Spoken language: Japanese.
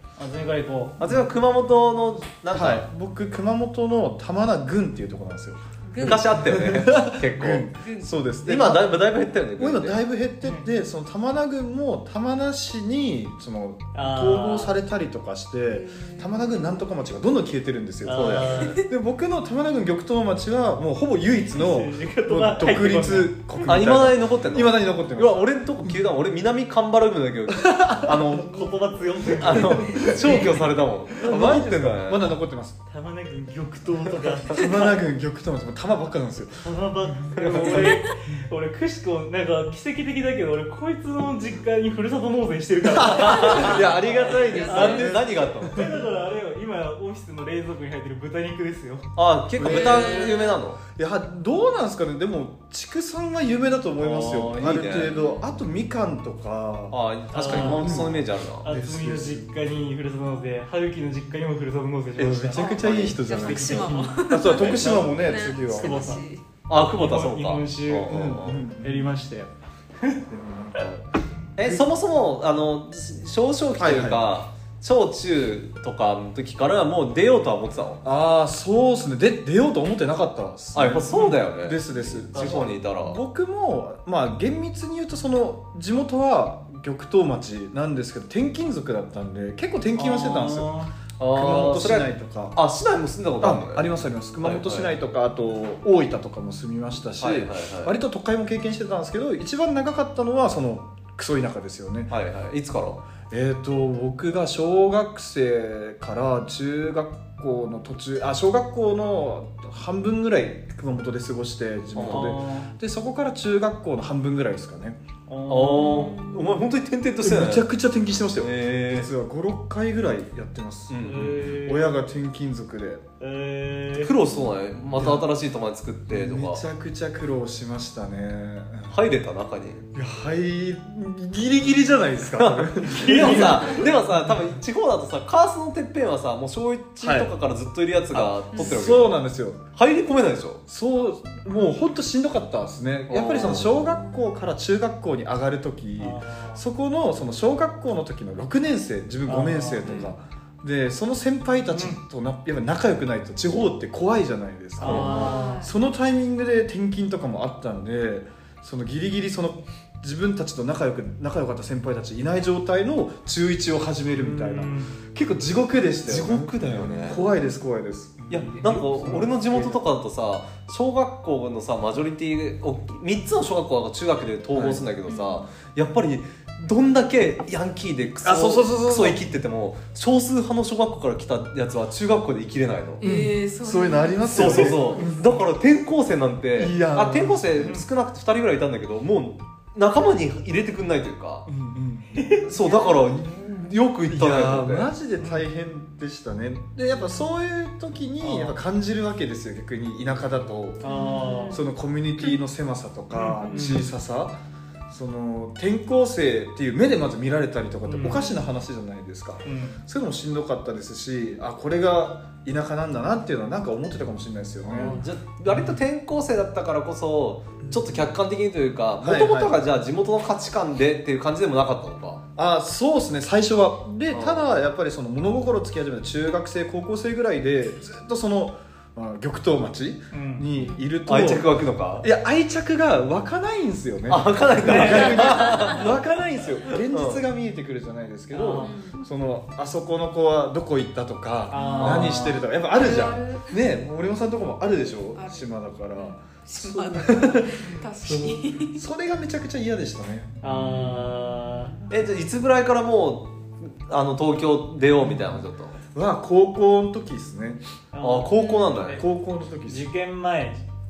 それから行こ渥美は熊本のなんか、はい僕熊本の玉名郡っていうところなんですよ群昔あったよね結構。群そうです今だいぶだいぶ減ったよね。もう今だいいぶ減ってって、その玉名郡も玉名市にそのあー統合されたりとかしてうん玉名郡なんとか町がどんどん消えてるんですうよそうだよあーで僕の玉名郡玉東町はもうほぼ唯一の もう地元が入ってこ独ない立国みあたい今なだに残ってんの。いまだに残ってまうすわ俺んとこ消えたもん俺南カンバラ海だけどあの言葉強すぎあの消去されたもん。あ残 マジってですんかだまね。だ残ってます玉ねぎ玉頭とか玉名郡玉東町も玉ばっかなんですよ玉ばっかり俺俺くしくもなんか奇跡的だけど俺こいつの実家にふるさと納税してるからいやありがたいです。いやなんで何があったの？だからあれよ今オフィスの冷蔵庫に入ってる豚肉ですよあ結構豚有名なの。いやどうなんですかねでも畜産は有名だと思いますよあーいいあねる程度あとみかんとかあ確かにあーそのイメージあるな。渥美の実家にふるさと納税春樹の実家にもふるさと納税しえまめしたちゃくちゃいい人じゃない徳島もあそう徳島もねね次はしてほしいあ久保田そうか。日本酒うんうんううんんやりましたよえそもそもあのし少々期というか、は小中とかの時からもう出ようとは思ってたの。ああそうっすねで出ようと思ってなかったっすあやっぱそうだよね。ですです地方にいたら。僕もまあ厳密に言うとその地元は玉東町なんですけど転勤族だったんで結構転勤はしてたんですよあ熊熊本市内とかあ市内も住んだことあるのあねありますあります熊本市内とか、あと大分とかも住みましたし、はいはいはい割と都会も経験してたんですけど一番長かったのはそのクソ田舎ですよねはいはいいつからえー、と僕が小学生から中学校の途中あ小学校の半分ぐらい熊本で過ごしてー地元ででそこから中学校の半分ぐらいですかねあーおーお前本当に転々としてないめちゃくちゃ転勤してましたよ、え実は56回ぐらいやってます、うんえー親が転勤族でえー、ー苦労しそうだねまた新しい友達作ってとめかちゃくちゃ苦労しましたね入れた中にいやはいギリギリじゃないですか でもさでもさ多分地方だとさカースのてっぺんはさもう小一とかからずっといるやつが取ってるわけそうなんですよ入り込めないでしょそうもう本当しんどかったですねやっぱりその小学校から中学校に上がる時あーそこのその小学校の時の6年生自分5年生とかでその先輩たちとな、やっぱ仲良くないと地方って怖いじゃないですかあそのタイミングで転勤とかもあったんでそのギリギリその自分たちと仲良く仲良かった先輩たちいない状態の中1を始めるみたいなうん結構地獄でしたよねだよね怖いです怖いですいやなんか俺の地元とかだとさ小学校のさマジョリティを3つの小学校が中学で統合するんだけどさ、やっぱりどんだけヤンキーでクソあそうそうそうそうクソ生きってても少数派の小学校から来たやつは中学校で生きれないの。えー、そうそういうのありますそうよそうね そうだから転校生なんていやーあ転校生少なくて2人ぐらいいたんだけどもう仲間に入れてくんないというかうんうんそうだからよく行っいたねやと思ーっマてジで大変でしたねでやっぱそういう時にやっぱ感じるわけですよ逆に田舎だとあーそのコミュニティの狭さとかうん小ささその転校生っていう目でまず見られたりとかってうんおかしな話じゃないですかうんそういうのもしんどかったですしあこれが田舎なんだなっていうのはなんか思ってたかもしれないですよねじゃあ割と転校生だったからこそちょっと客観的にというかはいもはいともとがじゃあ地元の価値観でっていう感じでもなかったのかあそうですね最初はであーただやっぱりその物心つき始めた中学生高校生ぐらいでずっとその、まあ、玉東町うんにいると愛着湧くのかいや愛着が湧かないんですよねあ分かんないんだ逆に湧かないんですよ現実が見えてくるじゃないですけうどそのあそこの子はどこ行ったとかあー何してるとかやっぱあるじゃあんるね森本さんとこもあるでしょある島だから島だから確かにそれがめちゃくちゃ嫌でしたねあえじゃあいつぐらいからもうあの東京出ようみたいなのちょっとは高校の時ですねーあ高校なんだね高校の時です受験前